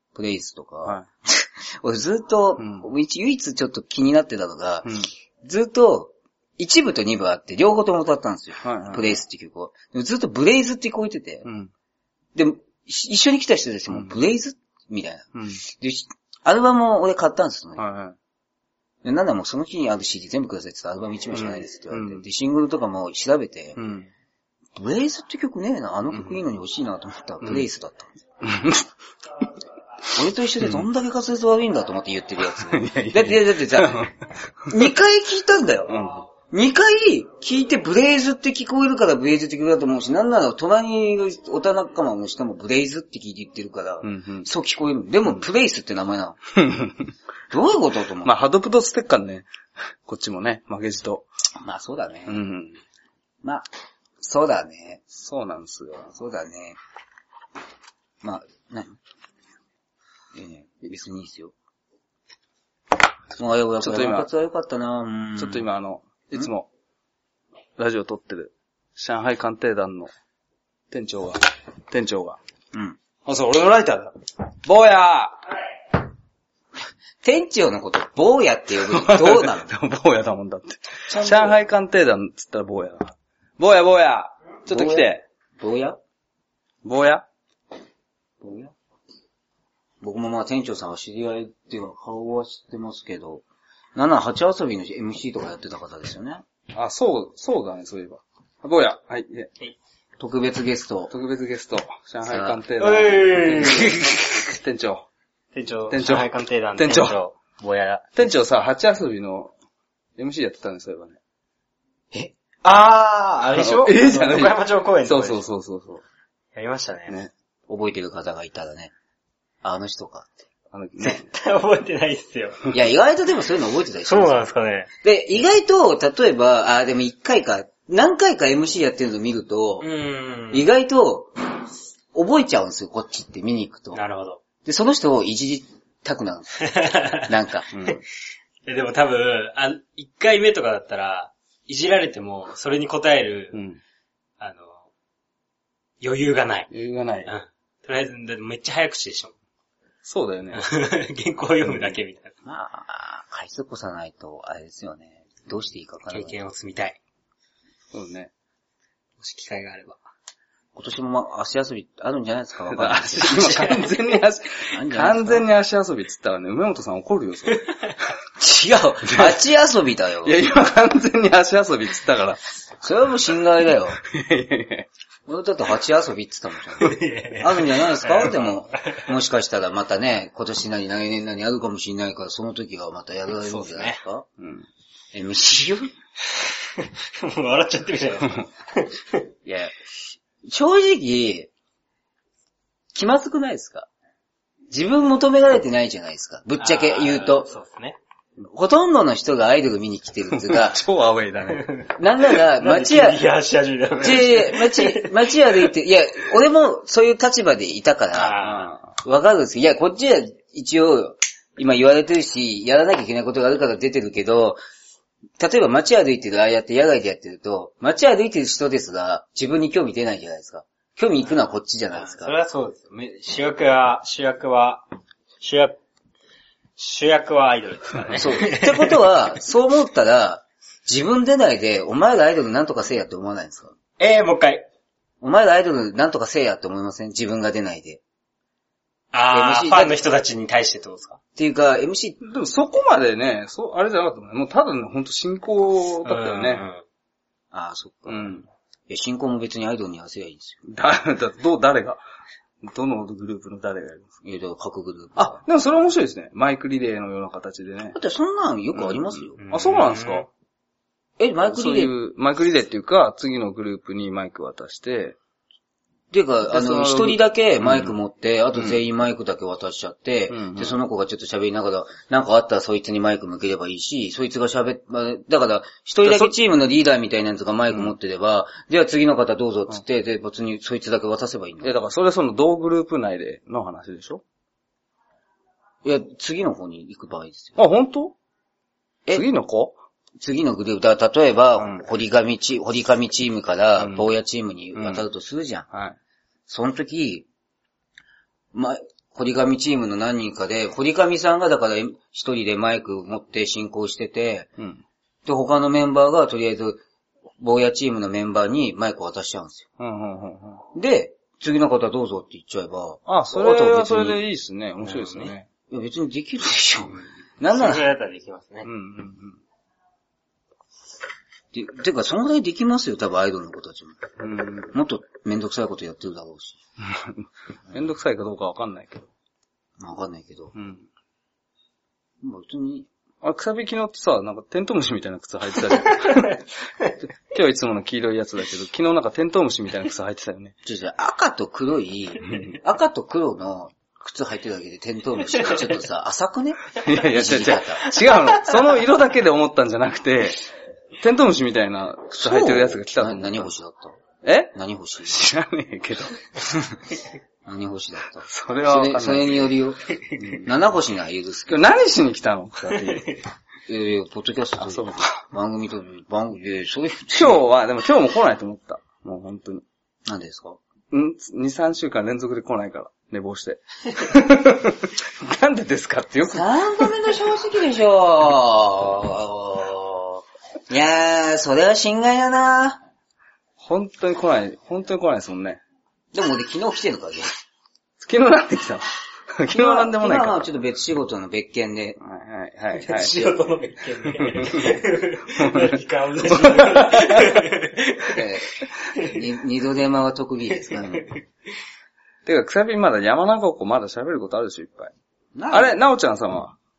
プレイズとあ。はか、い。俺ずっと、う一唯一ちょっと気になってたのがう、ん。ずっと、一部と二部あって、両方とも歌ったんですよ。はいはい。プレイスっていう曲を。でもずっとブレイズって聞こえてて、うん。で、し一緒に来た人たちも、うんブレイズみたいな。うん。で、しアルバムを俺買ったんですよね。はいはい。でなんだもうその日にある CD 全部くださいって言ったらアルバム1枚しかないですって言われて、うんで、シングルとかも調べてう、ん。ブレイズって曲ねえな、あの曲いいのに欲しいなと思ったら、うんブレイズだったんですよ。 俺と一緒でどんだけ滑舌悪いんだと思って言ってるやつ。んいやいやいや だって、だってさ、2回聞いたんだよ。うん。 2回聞いてブレイズって聞こえるからブレイズって聞こえると思うし、なんなら隣のおた仲間もしかもブレイズって聞いて言ってるから、うんうん。そう聞こえる。でも、プレイスって名前なの。 どういうことと思う。ままあ、ハドプドステッカーね。こっちもね、負けじと。あ、そうだね。うん。まあ、そうだね。そうなんですよ。そうだね。まあ、なえね、別にいいですよ。まあ、やばいやばいちょっと今部活は良かったなうんちょっと。今あの、いつも、ラジオ撮ってる、上海鑑定団の店長が、店長が。うん。あ、そう、俺のライターだ。坊や店長のこと、坊やって呼ぶのどうなのでも坊やだもんだって。ちゃんと 上海鑑定団っつったら坊やだ。坊や坊やちょっと来て。坊や坊や坊や僕もまあ店長さんは知り合いっていうか顔は知ってますけど、なんなら鉢遊びの MC とかやってた方ですよね。あ、そう、そうだね、そういえば。坊や、はい、で特別ゲスト。特別ゲスト、上海さあ鑑定団。えい 店長。店長、店長上海鑑定団店長ぼやら。店長さ、蜂遊びの MC やってたんですよ、そういえばね。あー、あれでしょええじゃない岡山町公園そうそうう。そうそうそやりましたう。ね。ね。覚えてる方がいたらね。ああの人かっあの、ね、 覚えてないっすよ。て。いや、意外とでもそういうの覚えてたりしそうますなんですかね。で、意外と、例えば、あーでも一回か、何回か MC やってるの見るとう、ー意ん。外と、覚えちゃうんですよ、こっちって見に行くと。なるほど。で、その人をいじりたくなるんですよ なんか。うん。えでも多分、あ、1回目とかだったら、いじられても、それに応える、うん。あの、余裕がない。余裕がなうい。ん。とりあえず、だってめっちゃ早口でしょ。 そうだよね。原稿を読むだけみたいまあ、回数こさないと、あれですよね。どうしていいかわかな。ら経ない。験を積みたい。そうね。もし機会があれば。今年もまあ、足遊びあるんじゃないですかわかん ないですけど。今完全に足なん、じゃないですか完全に足遊びっつったらね、梅本さん怒るよ、それ。 違う、街遊びだよい。や、今完全に足遊びっつったから。それはもう侵害 だよ。いやいやい俺だって鉢遊びって言ってたもんじゃん。あるんじゃないですかでも、もしかしたらまたね、今年なり来年なりあるかもしれないから、その時はまたやられるんじゃないですかやうん。、MC よ もう笑っちゃってるじゃないですか。いや、正直、気まずくないですか自分求められてないじゃないですか。ぶっちゃけ言うあーと。そうですね。ほとんどの人がアイドル見に来てるっていうか超アウェイだね。 なんなら街やなんで急に、冷やし始めたのいやいや街、街歩いて、いや、俺もそういう立場でいたから、ああわかるんですけど、いや、こっちは一応、今言われてるし、やらなきゃいけないことがあるから出てるけど、例えば街歩いてる、ああやって野外でやってると、街歩いてる人ですが、自分に興味出ないじゃないですか。興味行くのはこっちじゃないあ。ですそれか。はそうですよ。め主役は、主役は、主役、主役はアイドルですからね。そう。ってことは、そう思ったら、自分出ないで、お前らアイドルなんとかせえやって思わないんですかえー、もう一回。お前らアイドルなんとかせえやって思いません自分が出ないで。あー、 MC ファンの人たちに対してどうですかっていうか、MC ーでもそこまでね、そう、あれじゃなかったもんね。もうただのほんと進行だったよね。ああ、そっか。ういん。や、進行も別にアイドルに合わせりゃいいんですだ、だ、どう、誰がどのグループの誰がやりますよ。いや、だから各グループ。あ、でもそれ面白いですね。マイクリレーのような形でねだ。ってそんなんよくありますよ。うんあ、そうなんですかえ、マイクそリうレいーう、マイクリレーっていうか、次のグループにマイク渡して、っていうか、あそのの、一人だけマイク持って、あと全員マイクだけ渡しちゃって、うんうんで、その子がちょっと喋りながら、なんかあったらそいつにマイク向ければいいし、そいつが喋っ、まあだから、一人だけチームのリーダーみたいなやつがマイク持ってれば、では次の方どうぞっつって、で、別にそいつだけ渡せばいいんいだや、よ。だからそれはその同グループ内での話でしょいや、次の方に行く場合ですよ。あ、本当え次の子次のグループ、だから例えば、うん堀上チーム、堀上チームからうん、坊やチームに渡るとするじゃん。はい。その時、ま、堀上チームの何人かで、堀上さんがだから一人でマイク持って進行してて、うん。で、他のメンバーがとりあえず、坊やチームのメンバーにマイク渡しちゃうんですうん、うん、うんうん。よ。で、次の方どうぞって言っちゃえば、あ、それはそれいでいいですね。面白いですね。や別にできるでしょ。ななんんななら。それら、だったらできますねうん、。うん、ててか、そのぐらいできますよ、多分アイドルの子たちも。うん。うん。 もっとめんどくさいことやってるだろうし。めんどくさいかどうかわかんないけど。まあわかんないけど。うん。まあ別に、あ、くさび昨日さ、なんかテントウムシみたいな靴履いてた じゃん。今日はいつもの黄色いやつだけど、昨日なんかテントウムシみたいな靴履いてたよ ね。ちょっと赤と黒い、赤と黒の靴履いてるだけでテントウムシってちょっと さ、浅くねいやいや、違う違う。違ういじり方の。その色だけで思ったんじゃなくて、テントウムシみたいな靴履いてるやつが来たと思なう。何星だったえ何星知らねえけど。何星だったそれはそわかんなれ、い。それによりよ。七星が言うですけ今 日何しに来たのど。だって、いやいや、ポッドキャストあそうとか番組と、番組、いやいやそういう、今日は、でも今日も来ないと思った。もう本当に。なんでですかん ?2、3週間連続で来ないから。寝坊 して。なんでですかってよく。三度目の正直でしょ いやー、それは侵害だな本当に来ない、本当に来ないですもんね。でも俺昨日来てるからね。昨日なんで来たの昨日なんでもないか昨日ら。はちょっと別仕事の別 件で。はいはいはいはい。仕事の別件で。何か同じ。えーに二度手間は特技ですから ね。てか、くさびまだ山中湖まだ喋ることあるでしょ、いっぱい。なあれ、なおちゃんさんは